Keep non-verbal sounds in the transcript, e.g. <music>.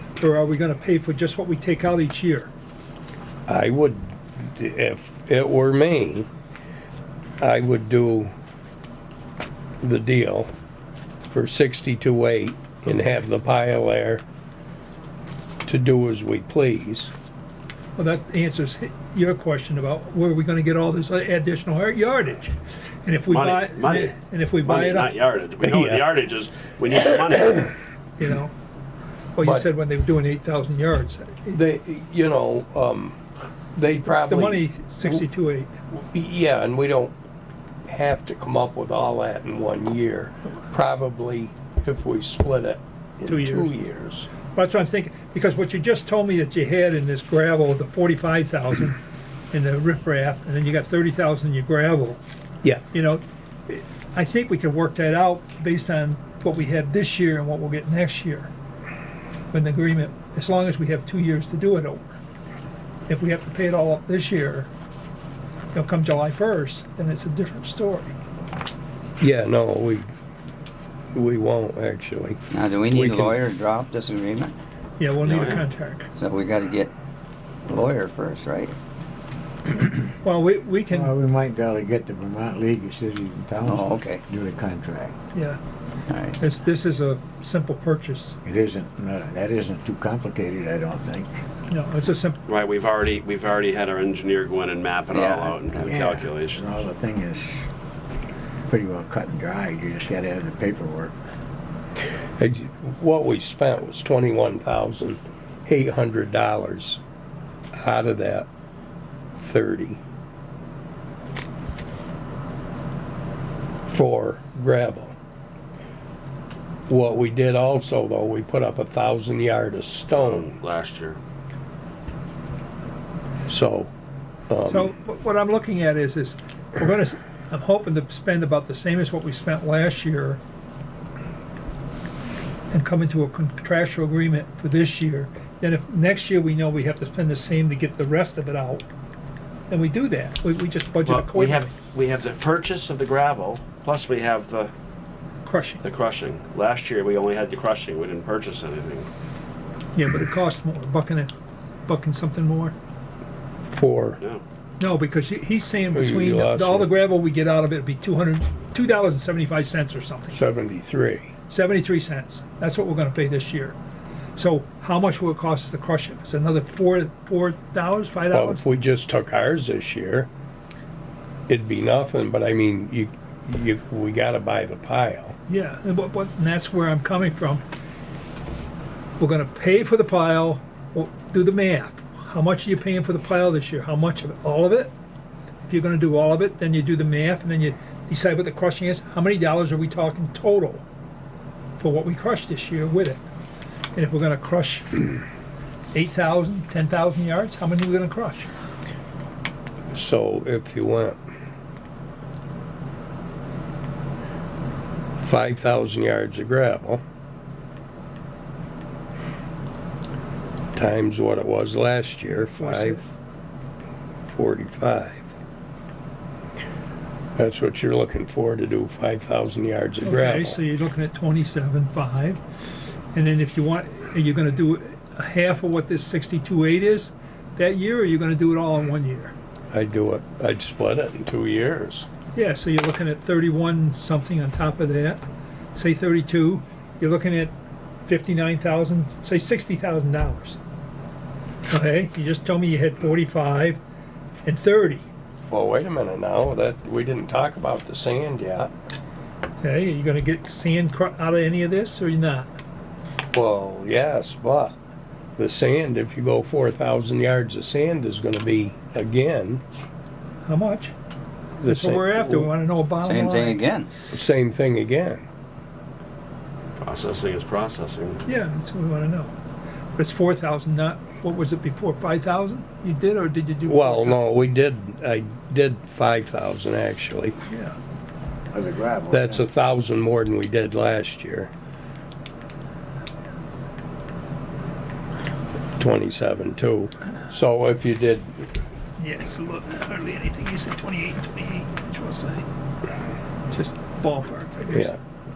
or are we gonna pay for just what we take out each year? I would, if it were me, I would do the deal for sixty-two eight and have the pile there to do as we please. Well, that answers your question about where are we gonna get all this additional yardage? And if we buy, Money, money. and if we buy Money, it not up, yardage. We know what <laughs> Yeah. the yardage is. We need the money. you know? Well, you But- said when they were doing eight thousand yards, They, you know, um, they'd the probably. money sixty-two eight. Yeah, and we don't have to come up with all that in one year. Probably if we split it in Two years. two years. That's what I'm thinking, because what you just told me that you had in this gravel, the forty-five thousand in the riprap, and then you got thirty thousand in your gravel. Yeah. you know, I think we can work that out based on what we have this year and what we'll get next year. With an agreement, as long as we have two years to do it over. If we have to pay it all up this year, you know, come July first, then it's a different story. Yeah, no, we, we won't actually. Now, do We we need a can- lawyer to drop this agreement? Yeah, we'll need a Yeah. contract. So we gotta get a lawyer first, right? Well, we, we can, Well, we might gotta get the Vermont League of Cities and Towns. Oh, okay. Do the contract. yeah, Alright, this, this is a simple purchase. It isn't, no, that isn't too complicated, I don't think. No, it's a simple, Right, we've already, we've already had our engineer go in and map it all Yeah, out and do the Yeah, calculations. Well, the thing is pretty well cut and dried, you just gotta have the paperwork. Ex- What we spent was twenty-one thousand eight hundred dollars out of that thirty. For gravel. What we did also though, we put up a thousand yard of stone, Last year. so. um, So wh- what I'm looking at is, is we're gonna, s- I'm hoping to spend about the same as what we spent last year and come into a contractual agreement for this year. Then if next year we know we have to spend the same to get the rest of it out, then we do that. We, we just budget Well, we accordingly, have, we have the purchase of the gravel, plus we have the, crushing. the crushing. Last year, we only had the crushing. We didn't purchase anything. Yeah, but it costs more, bucking it, bucking something more. For, No. No, because he- he's saying Oh, you- you between lost all the me. gravel we get out of it, it'd be two hundred, two dollars and seventy-five cents or something. 73. 73 cents. That's what we're gonna pay this year. So how much will it cost us to crush it? It's another four, four dollars, five Well, dollars? if we just took ours this year, it'd be nothing, but I mean, you, you, we gotta buy the pile. Yeah, and what, what, and that's where I'm coming from. We're gonna pay for the pile, Well, do the math. How much are you paying for the pile this year? How much of it? All of it? If you're gonna do all of it, then you do the math and then you decide what the crushing is. How many dollars are we talking total for what we crushed this year with it? And if we're gonna crush 8,000, 10,000 yards, how many are we gonna crush? So if you went five thousand yards of gravel times what it was last year, five forty-five. That's what you're looking for to do five thousand yards of Okay, so gravel. you're looking at twenty-seven five, and then if you want, are you gonna do a half of what this sixty-two eight is that year, or are you gonna do it all in one year? I'd do it, I'd split it in two years. Yeah, so you're looking at thirty-one something on top of that, say thirty-two, you're looking at fifty-nine thousand, say sixty thousand dollars. Okay, you just told me you had forty-five and thirty, Well, wait a minute now, that, we didn't talk about the sand yet. okay, are you gonna get sand cr- out of any of this, or you're not? Well, yes, but the sand, if you go four thousand yards of sand, is gonna be, again, How much? the That's what same. we're after, we wanna know a bottom same thing line. again. Same thing again. Processing is processing. Yeah, that's what we wanna know. But it's four thousand, not, what was it before, five thousand you did, or did you do? Well, 4,000? no, we did, I did five thousand actually. Yeah, Of the gravel. That's a thousand more than we did last year. Twenty-seven two. So if you did, yeah, so look, hardly anything, you said twenty-eight, twenty-eight, which was, uh, just ballpark figures. yeah.